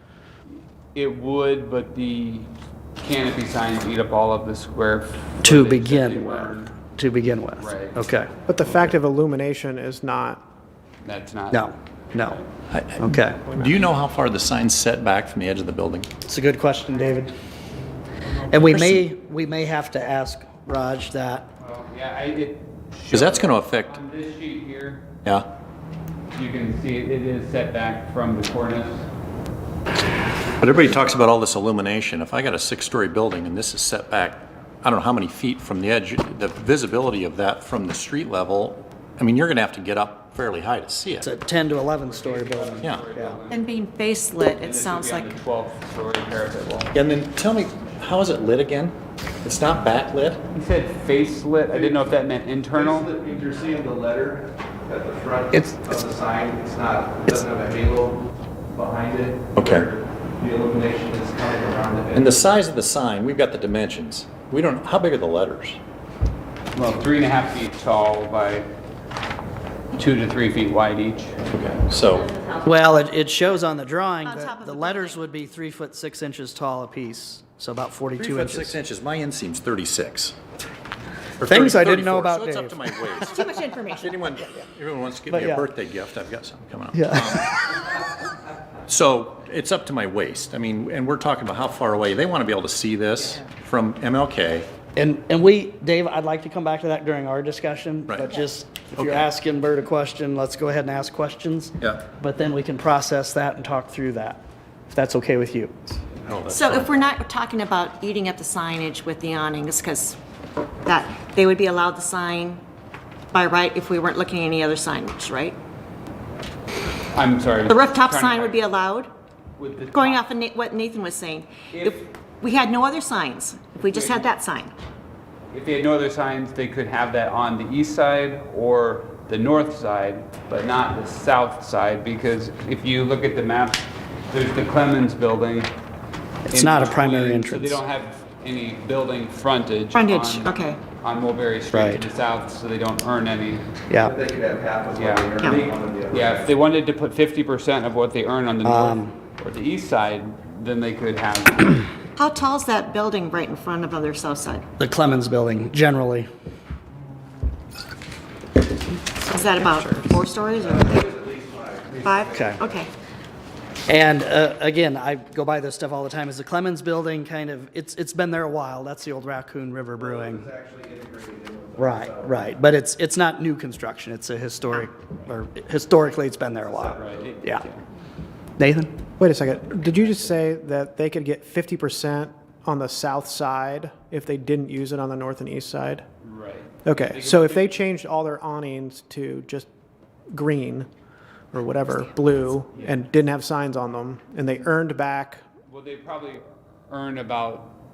It would, but the canopy signs eat up all of the square. To footage that they begin want. with, to begin with. Right. Okay. But the fact of illumination is not, That's not. No, no. Okay. Do you know how far the sign's set back from the edge of the building? It's a good question, David. And we may, Person- we may have to ask Raj that. Well, Yeah, I, it. Because that's going to affect, On this sheet here, yeah. you can see it is set back from the cornice. But everybody talks about all this illumination. If I got a six-story building and this is set back, I don't know how many feet from the edge, the visibility of that from the street level, I mean, you're going to have to get up fairly high to see It's a it. 10 to 11 story building. Yeah. And being baselit, it This would sounds be on like, the Twelfth story parapet wall. And then tell me, how is it lit again? It's not backlit? He said facelit. I didn't know if that meant internal. If you're seeing the letter at the front It's- of it's- the sign, it's not, doesn't have a halo behind it. Okay. where The illumination is coming around it. And the size of the sign, we've got the dimensions. We don't, how big are the letters? Well, three and a half feet tall by two to three feet wide each. Okay, so, Well, it, it shows on the drawing On top that of the the letters building. would be three foot six inches tall apiece, so about three 42 foot six inches. inches, my inseam's 36. Or Things 30 I didn't know 34, about So it's up Dave. to my waist. too much information. Anyone, everyone wants to give But me yeah. a birthday gift, I've got something coming up. Yeah, So it's up to my waist. I mean, and we're talking about how far away. They want to be able to see this from MLK. and, and we, Dave, I'd like to come back to that during our discussion, Right. but just, if you're Okay. asking Bert a question, let's go ahead and ask questions. Yeah. But then we can process that and talk through that, if that's okay with you. So if we're not talking about eating up the signage with the awnings, because that, they would be allowed the sign by right if we weren't looking at any other signage, right? I'm sorry. The Trying rooftop to sign find- would be allowed, with the going top- off of Na- what Nathan was saying. If If- we had no other signs, if we just had that sign. If they had no other signs, they could have that on the east side or the north side, but not the south side, because if you look at the map, there's the Clemens Building. It's in not a between, primary So entrance. they don't have any building frontage. Frontage, on- okay. On Mulberry Street Right. to the south, so they don't earn any. But Yeah, They could have half of Yeah. what they earn Yeah. on one of the other. Yeah, if they wanted to put 50% of what they earn on the north Um, or the east side, then they could have How tall's that building right in front of their south side? the Clemens Building, generally. Is that about four stories or? Five? Okay. Okay. And uh, again, I go by this stuff all the time. Is the Clemens Building kind of? It's it's been there a while. That's the old Raccoon River Brewing. Right, right. But it's it's not new construction. It's a historic, or historically, it's been there a while. Yeah. Nathan. wait a second, did you just say that they could get 50% on the south side if they didn't use it on the north and east side? Okay, so if they changed all their awnings to just green or whatever, blue, and didn't have signs on them, and they earned back, Well, they probably earn about